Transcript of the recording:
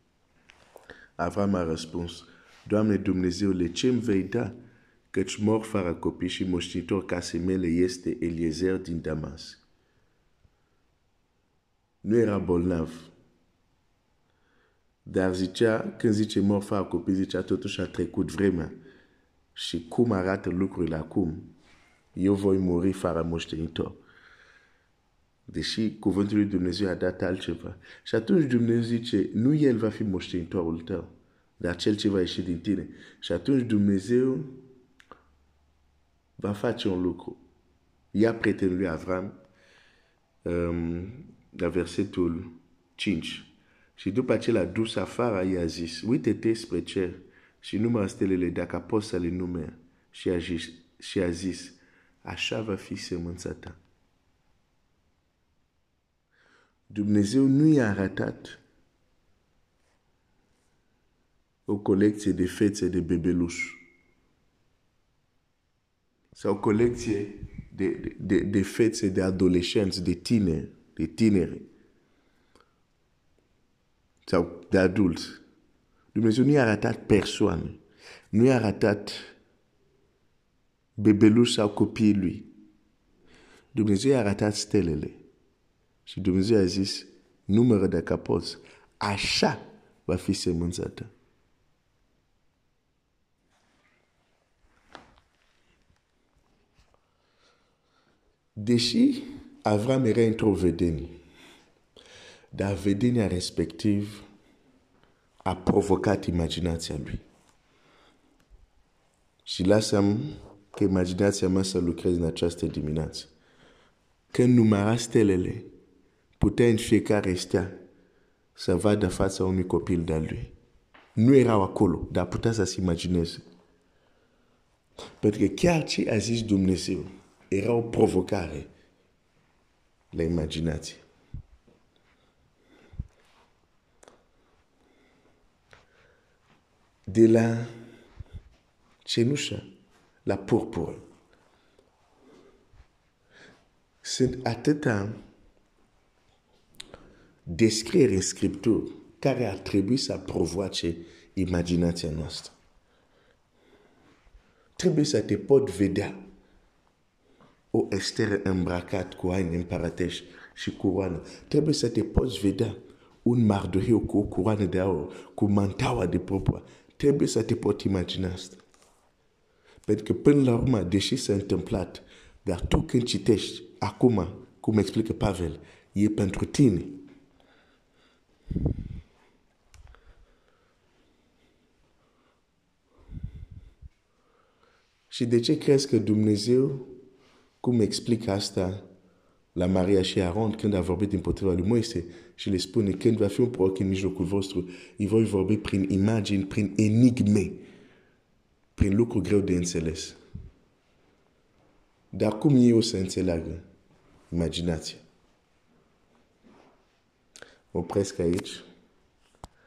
Avram a răspuns, Doamne Dumnezeule, ce îmi vei da? Căci mor fără copii și moștenitor casei mele este Eliezer din Damas. Nu era bolnav. Dar zicea, când zice mor fără copii, zicea totuși a trecut vremea. Și cum arată lucrurile acum? Eu voi muri fără moștenitor. Deși cuvântul lui Dumnezeu a dat altceva. Și atunci Dumnezeu zice, nu El va fi moștenitorul tău, dar cel ce va ieși din tine. Și atunci Dumnezeu va face un lucru. Ia prietenul lui Avram um, la versetul 5. Și după ce l-a dus afară, i-a zis, uite-te spre cer și numără stelele dacă poți să le numeri. Și a zis, și a zis așa va fi semânța ta. Dumnezeu nu i-a arătat o colecție de fețe de bebeluși sau o colecție de, de, de fețe de adolescenți, de tineri, de tineri sau de adulți. Dumnezeu nu i-a arătat persoane, nu i-a arătat bebeluși sau copiii lui. Dumnezeu i-a arătat stelele. Și Dumnezeu a zis, numără de capoți, așa va fi semânța ta. Deși Avram era într-o vedenie, dar vedenia respectiv a provocat imaginația lui. Și lasă că imaginația mea să lucreze în această dimineață. Când număra stelele, putea în fiecare stea să vadă fața unui copil de-al lui. Nu erau acolo, dar putea să se imagineze. Pentru că chiar ce a zis Dumnezeu era o provocare la imaginație. De la cenușă la purpură. Sunt atâta descrieri în Scriptură care ar trebui să provoace imaginația noastră. Trebuie să te pot vedea o Ester îmbrăcat cu haine împărătești și coroană. Trebuie să te poți vedea un Mardoheu cu o coroană de aur, cu mantaua de purpură. Trebuie să te pot imagina asta. Pentru că până la urmă, deși s-a întâmplat, dar tu când citești, acum, cum explică Pavel, e pentru tine. Și de ce crezi că Dumnezeu, cum explică asta la Maria și Aaron când a vorbit împotriva lui Moise și le spune când va fi un proroc în mijlocul vostru, îi voi vorbi prin imagini, prin enigme, prin lucruri greu de înțeles. Dar cum ei o să înțeleagă? Imaginația. Opresc aici.